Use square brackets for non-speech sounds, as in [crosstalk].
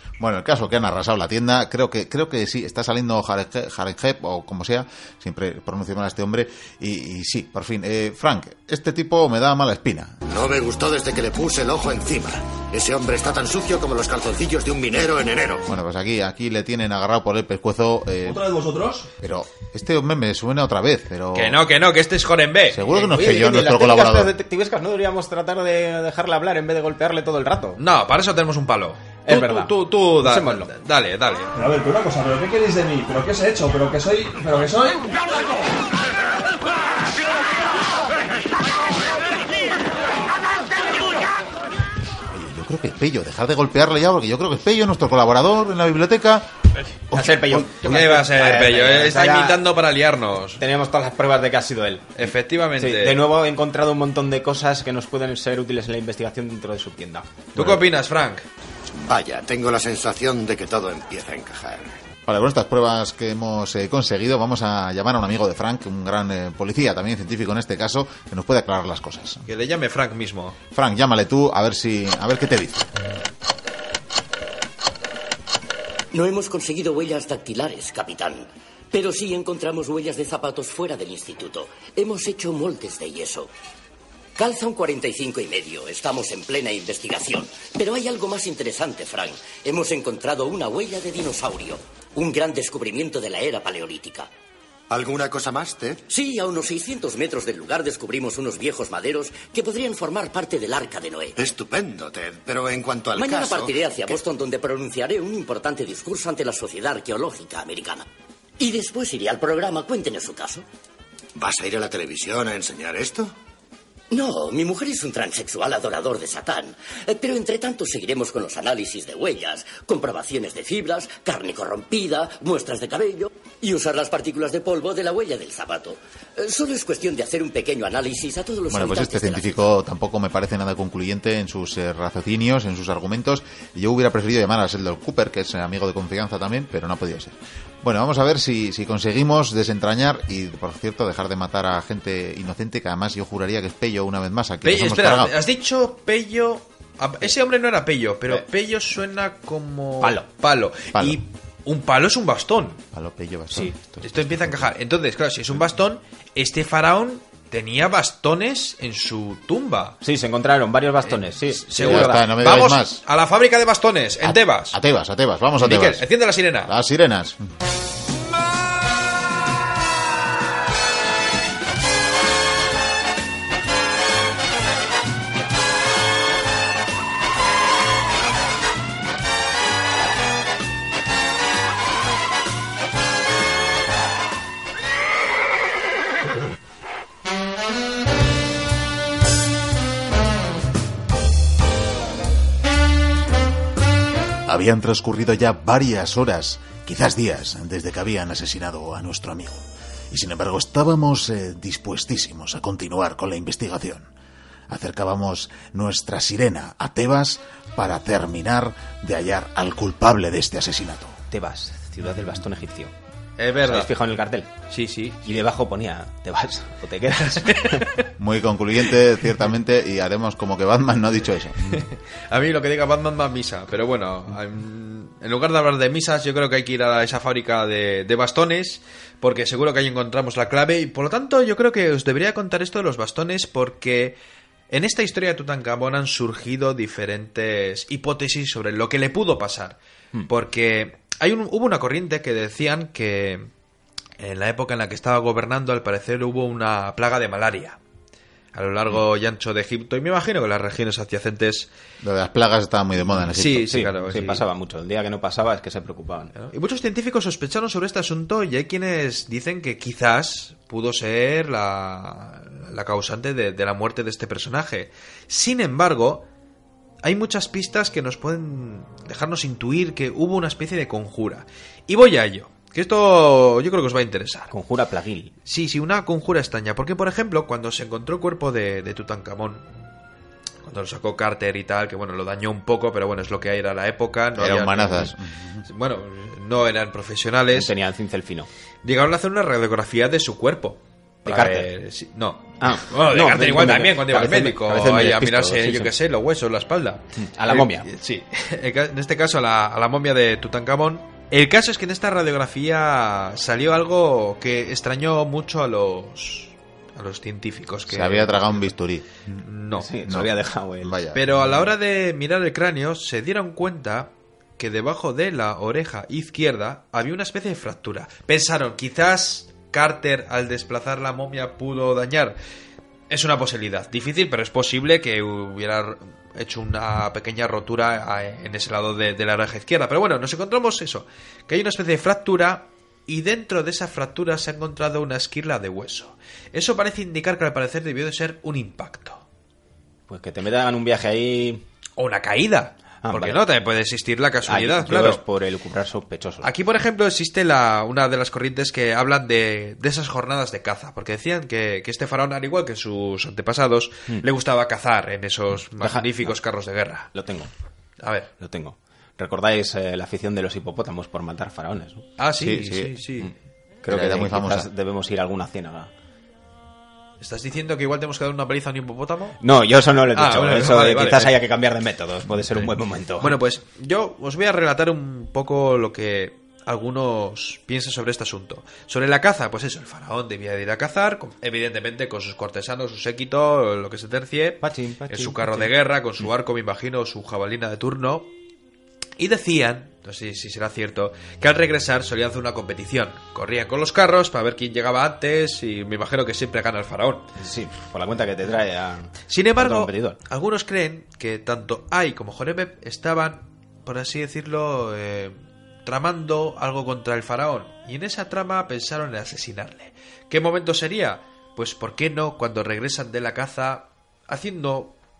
Bueno, el caso que han arrasado la tienda, creo que creo que sí, está saliendo Jarenjep o como sea, siempre pronuncio mal a este hombre, y, y sí, por fin. Eh, Frank, este tipo me da mala espina. No me gustó desde que le puse el ojo encima. Ese hombre está tan sucio como los calzoncillos de un minero en enero. Bueno, pues aquí, aquí le tienen agarrado por el pescuezo. eh, ¿Otra vez vosotros? pero este meme suena otra vez, pero. Que no, que no, que este es Joren B. Seguro que no es Oye, que yo, Vicente, nuestro las técnicas colaborador. detectivescas no deberíamos tratar de dejarle hablar en vez de golpearle todo el rato. No, para eso tenemos un palo. Es Tú- verdad. Tú, tú, tú da- Hacémoslo. dale, dale. Pero a ver, pero una cosa, ¿pero qué queréis de mí? ¿Pero qué os he hecho? ¿Pero que soy? ¿Pero que soy? Oye, Yo creo que es Pello, dejad de golpearle ya, porque yo creo que es Pello, nuestro colaborador en la biblioteca. Va a ser Pello. ¿Qué va a ser, Vale, Pello? Pello, Está ya imitando para liarnos. Tenemos todas las pruebas de que ha sido él. Efectivamente. Sí, de nuevo he encontrado un montón de cosas que nos pueden ser útiles en la investigación dentro de su tienda. ¿Tú qué opinas, Frank? Vaya, tengo la sensación de que todo empieza a encajar. Vale, con estas pruebas que hemos eh, conseguido, vamos a llamar a un amigo de Frank, un gran eh, policía, también científico en este caso, que nos puede aclarar las cosas. Que le llame Frank mismo. Frank, llámale tú, a ver si. a ver qué te dice. No hemos conseguido huellas dactilares, capitán. Pero sí encontramos huellas de zapatos fuera del instituto. Hemos hecho moldes de yeso. Calza un 45 y medio. Estamos en plena investigación. Pero hay algo más interesante, Frank. Hemos encontrado una huella de dinosaurio. Un gran descubrimiento de la era paleolítica. ¿Alguna cosa más, Ted? Sí, a unos 600 metros del lugar descubrimos unos viejos maderos que podrían formar parte del arca de Noé. Estupendo, Ted. Pero en cuanto al Mañana caso... partiré hacia Boston donde pronunciaré un importante discurso ante la Sociedad Arqueológica Americana. Y después iré al programa Cuéntenos su caso. ¿Vas a ir a la televisión a enseñar esto? No, mi mujer es un transexual adorador de Satán. Eh, Pero entre tanto seguiremos con los análisis de huellas, comprobaciones de fibras, carne corrompida, muestras de cabello y usar las partículas de polvo de la huella del zapato. Eh, Solo es cuestión de hacer un pequeño análisis a todos los Bueno, pues este habitantes de la científico tampoco me parece nada concluyente en sus eh, raciocinios, en sus argumentos. Y Yo hubiera preferido llamar a Sheldon Cooper, que es eh, amigo de confianza también, pero no ha podido ser. Bueno, vamos a ver si, si conseguimos desentrañar y, por cierto, dejar de matar a gente inocente, que además yo juraría que es Pello una vez más. Aquí nos Pello, hemos espera, cargado. has dicho Pello. a- Ese hombre no era Pello, pero Eh. Pello suena como. Palo. Palo. Palo. Y un palo es un bastón. Palo, Pello, bastón. Sí, Esto- esto empieza a encajar. Entonces, claro, si es un bastón, este faraón tenía bastones en su tumba. Eh, Sí, se encontraron varios bastones, sí. Seguro. ya está, no me digáis Vamos más. a la fábrica de bastones, en Tebas. A Tebas, a Tebas, vamos a Miquel, Tebas. enciende la sirena. Las sirenas. Habían transcurrido ya varias horas, quizás días, desde que habían asesinado a nuestro amigo. Y sin embargo estábamos eh, dispuestísimos a continuar con la investigación. Acercábamos nuestra sirena a Tebas para terminar de hallar al culpable de este asesinato. Tebas, ciudad del bastón egipcio. Es ¿Os habéis verdad. fijado en el cartel? Sí, sí. Y debajo ponía, te vas o te quedas. [laughs] Muy concluyente, ciertamente, y haremos como que Batman no ha dicho eso. A mí lo que diga Batman va a misa, pero bueno, em, en lugar de hablar de misas, yo creo que hay que ir a esa fábrica de, de bastones, porque seguro que ahí encontramos la clave, y por lo tanto yo creo que os debería contar esto de los bastones, porque en esta historia de Tutankamón han surgido diferentes hipótesis sobre lo que le pudo pasar, porque hay un- hubo una corriente que decían que en la época en la que estaba gobernando, al parecer hubo una plaga de malaria. A lo largo y ancho de Egipto, y me imagino que las regiones adyacentes Lo de las plagas estaba muy de moda en Egipto. Sí, sí, claro. Sí, sí. pasaba mucho. El día que no pasaba es que se preocupaban. Y muchos científicos sospecharon sobre este asunto y hay quienes dicen que quizás pudo ser la, la causante de, de la muerte de este personaje. Sin embargo, hay muchas pistas que nos pueden dejarnos intuir que hubo una especie de conjura. Y voy a ello, que esto yo creo que os va a interesar. Conjura plaguil. Sí, sí, una conjura extraña. Porque, por ejemplo, cuando se encontró el cuerpo de, de Tutankamón, [laughs] cuando lo sacó Carter y tal, que bueno, lo dañó un poco, pero bueno, es lo que era la época. No Era había- humanazas. Bueno, no eran profesionales. Tenía el cincel fino. Llegaron a hacer una radiografía de su cuerpo. ¿De Para Carter? ver si- no. Ah. [laughs] Bueno, de No, Carter de- igual de- también, cuando iba al a veces me- médico. a veces me ahí a despisto, mirarse, sí, yo sí. qué sé, los huesos, la espalda. A la Eh, momia. Sí. [laughs] El ca- En este caso, a la, a la momia de Tutankamón. El caso es que en esta radiografía salió algo que extrañó mucho a los a los científicos que Se había tragado un bisturí. No, Sí, se No. lo había dejado él. Vaya. Pero a la hora de mirar el cráneo se dieron cuenta que debajo de la oreja izquierda había una especie de fractura. Pensaron, quizás Carter al desplazar la momia pudo dañar. Es una posibilidad, difícil, pero es posible que hubiera hecho una pequeña rotura a- en ese lado de, de la oreja izquierda. Pero bueno, nos encontramos eso, que hay una especie de fractura y dentro de esa fractura se ha encontrado una esquirla de hueso. Eso parece indicar que al parecer debió de ser un impacto Pues que te metan un viaje ahí. o una caída. Ah, porque vale. no, también puede existir la casualidad, Ay, yo claro. Es por el cubrar sospechosos. Aquí, por ejemplo, existe la, una de las corrientes que hablan de, de esas jornadas de caza, porque decían que, que este faraón, al igual que sus antepasados, Hmm. le gustaba cazar en esos magníficos carros de guerra. Lo tengo, A ver. lo tengo. ¿Recordáis eh, la afición de los hipopótamos por matar faraones? no? Mm. Ah, sí, Sí, sí, sí. sí. Creo Era que idea muy muy famosa. debemos ir a alguna ciénaga. ¿Estás diciendo que igual tenemos que dar una paliza a un hipopótamo? No, yo eso no lo he Ah, dicho. bueno, eso vale, de vale, quizás vale. haya que cambiar de métodos. Puede ser un buen momento. Bueno, pues yo os voy a relatar un poco lo que algunos piensan sobre este asunto. Sobre la caza, pues eso, el faraón debía de ir a cazar, con- evidentemente con sus cortesanos, su séquito, lo que se tercie, Pachín, pachín, en su carro pachín. de guerra, con su arco, me imagino, o su jabalina de turno. Y decían, no sé si será cierto, que al regresar solían hacer una competición. Corrían con los carros para ver quién llegaba antes y me imagino que siempre gana el faraón. sí, por la cuenta que te trae a. Sin otro embargo, competidor. algunos creen que tanto Ai como Jorebeb estaban, por así decirlo, eh, tramando algo contra el faraón. Y en esa trama pensaron en asesinarle. ¿Qué momento sería? Pues, ¿por qué no cuando regresan de la caza haciendo.